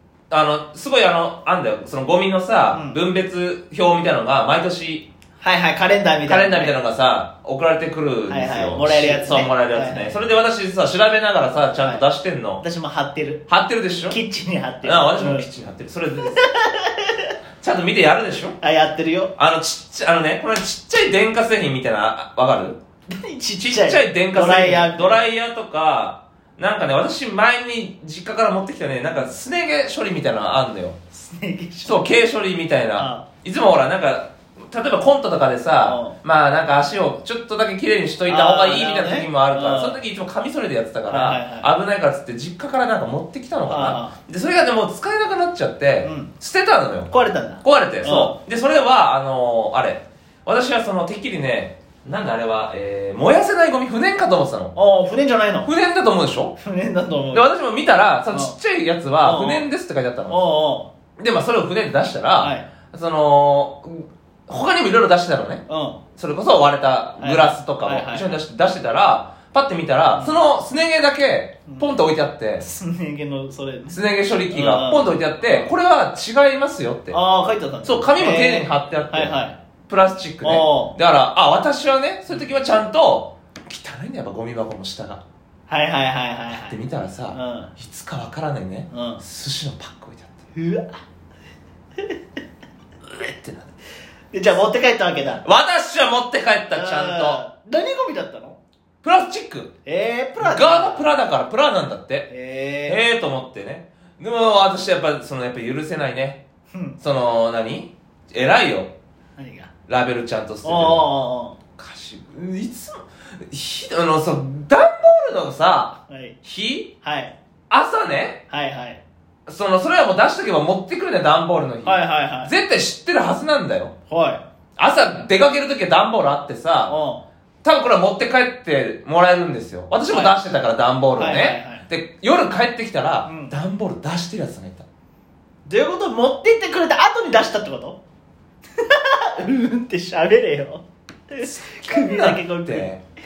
あのすごいあのあんだよそのゴミのさ、うん分別表みたいなのが毎年はいはいカレンダーみたいなカレンダーみたいなのがさ送られてくるんですよ、はいはいもらえるやつねそうもらえるやつね、はいはいそれで私さ調べながらさちゃんと出してんの、私も貼ってる貼ってるでしょキッチンに貼ってるあ私もうんキッチンに貼ってるそれでちゃんと見てやるでしょあやってるよあのちっちゃあのねこれちっちゃい電化製品みたいなあわかる何ちちっちゃい電化ド製品ライヤードライイヤーとかなんかね私前に実家から持ってきたねなんかすね毛処理みたいなのあんのよスネークショそう毛処理みたいなあいつもほらなんか例えばコントとかでさまあなんか足をちょっとだけ綺麗にしといた方がいいみたいな時もあるかあーならるほそどねの時いつもカミソリでやってたかはいはいら危ないからっつって実家からなんか持ってきたのあかなでそれがねもう使えなくなっちゃってうん捨てたのよー壊れたんだ壊れてそうでそれはあのーあれ私はそのてっきりねなんだあれは、えー、燃やせないゴミ不燃かと思ってたのああ船じゃないの不燃だと思うでしょ船だと思うで私も見たらそのうんちっちゃいやつうんはう不ん燃ですって書いてあったのおうおでまあそれを不燃で出したら、うはいそのうん他にもいろいろ出してたのねうんそれこそ割れたグラスとかはいはいはいはもい一緒に出して出してたらパッて見たらそのすね毛だけポンと置いてあってスネ毛のそれすね毛処理器うがんポンと置いてあってこれは違いますよってああ書いてあったんだそう紙も丁寧に貼ってあって、はいはいプラスチックねおだからあ私はねそういう時はちゃんと汚いんだやっぱゴミ箱の下がはいはいはいはいっはいて見たらさ、いつかわからないね、うんうん寿司のパック置いてあっうわてうえってなってでじゃあ持って帰ったわけだ私は持って帰ったちゃんとと何ゴミだったのプラスチックえープラガーがプラだからプラなんだってえええと思ってねでも私やっぱそのやっぱ許せないねーうんその何偉いよ何がラベルちゃんと捨ておうてるおうおおかしいいつもひあのさ段ボールのさうはい日はい朝ねはいはいその、それはもう出しとけば持ってくるね、段ボールの日。はいはいはい絶対知ってるはずなんだよ。はい朝出かけるときは段ボールあってさ、お多分これは持って帰ってもらえるんですよ。私も出してたから、段ボールをはいはいはいはね。で、夜帰ってきたらうん、段ボール出してるやつがいた。うどういうこと持ってってくれた後に出したってこと うーんって喋れよ首だけこうやっってて。